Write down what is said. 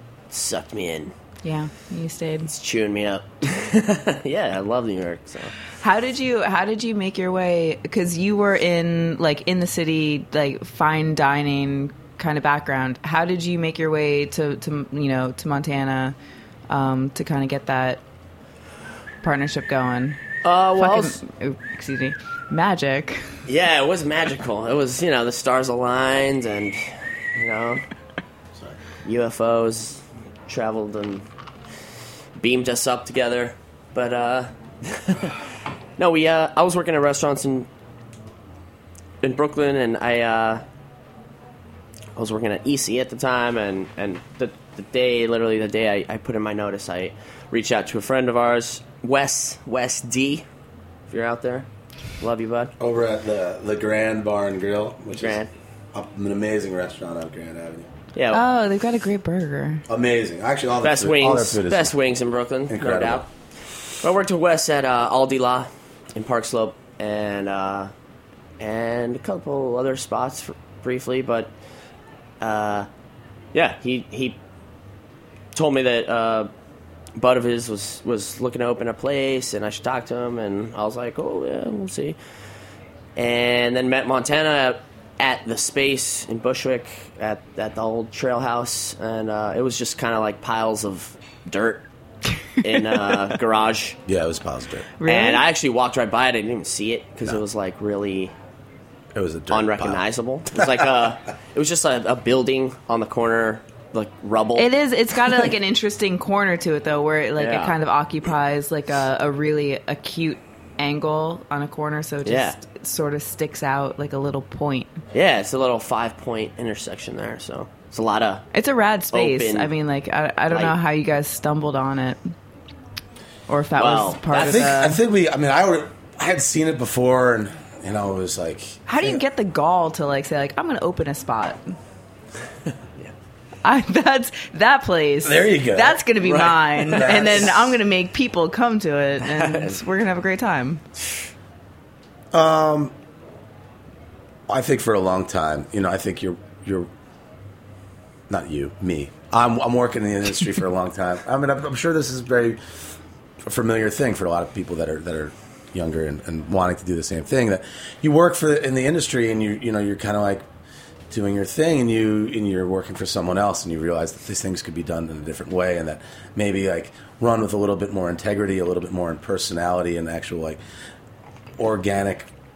sucked me in Yeah, you stayed. it's chewing me up yeah i love new york so How did you How did you make your way? Because you were in like in the city, like fine dining kind of background. How did you make your way to to you know to Montana um, to kind of get that partnership going? uh well I Fucking- was- oh, excuse me, magic. Yeah, it was magical. It was, you know, the stars aligned and, you know, UFOs traveled and beamed us up together. But, uh, no, we, uh, I was working at restaurants in, in Brooklyn and I, uh, I was working at EC at the time, and and the, the day, literally the day I, I put in my notice, I reached out to a friend of ours, Wes Wes D. If you're out there, love you, bud. Over at the the Grand Bar and Grill, which Grand. is up, an amazing restaurant on Grand Avenue. Yeah, Oh, they've got a great burger. Amazing. Actually, all the Best food, all their wings, food is best wings in Brooklyn, no Incredible. doubt. I worked with Wes at uh, Aldi La in Park Slope, and uh, and a couple other spots for, briefly, but uh, yeah, he he told me that uh, Bud of his was was looking to open a place, and I should talk to him, and I was like, oh yeah, we'll see, and then met Montana. At the space in Bushwick, at, at the old trail house, and uh, it was just kind of like piles of dirt in a garage. Yeah, it was positive. Really? And I actually walked right by it. I didn't even see it because it No. was like really It was a dirt unrecognizable. It was like a, it was just a, a building on the corner, like rubble. It is. It's got like an interesting corner to it though, where it, like Yeah. it kind of occupies like a, a really acute angle on a corner, so it Yeah. just sort of sticks out like a little point. Yeah, it's a little five point intersection there. So it's a lot of It's a rad space. Open I mean, like I, I don't know light. how you guys stumbled on it, or if that Well, was part I of think I the. think we. I mean, I would. I had seen it before, and you know, it was like. How do you get the gall to like say like I'm going to open a spot? I, that's that place. There you go. That's going to be Right. mine, and then That's- I'm going to make people come to it, and we're going to have a great time. I think for a long time, you know, I think you're you're not you, me. I'm I'm working in the industry for a long time. I mean, I'm, I'm sure this is very a familiar thing for a lot of people that are that are younger and, and wanting to do the same thing. That you work for in the industry, and you you know you're kind of like doing your thing, and you and you're working for someone else, and you realize that these things could be done in a different way, and that maybe like run with a little bit more integrity, a little bit more in personality, and actual like organic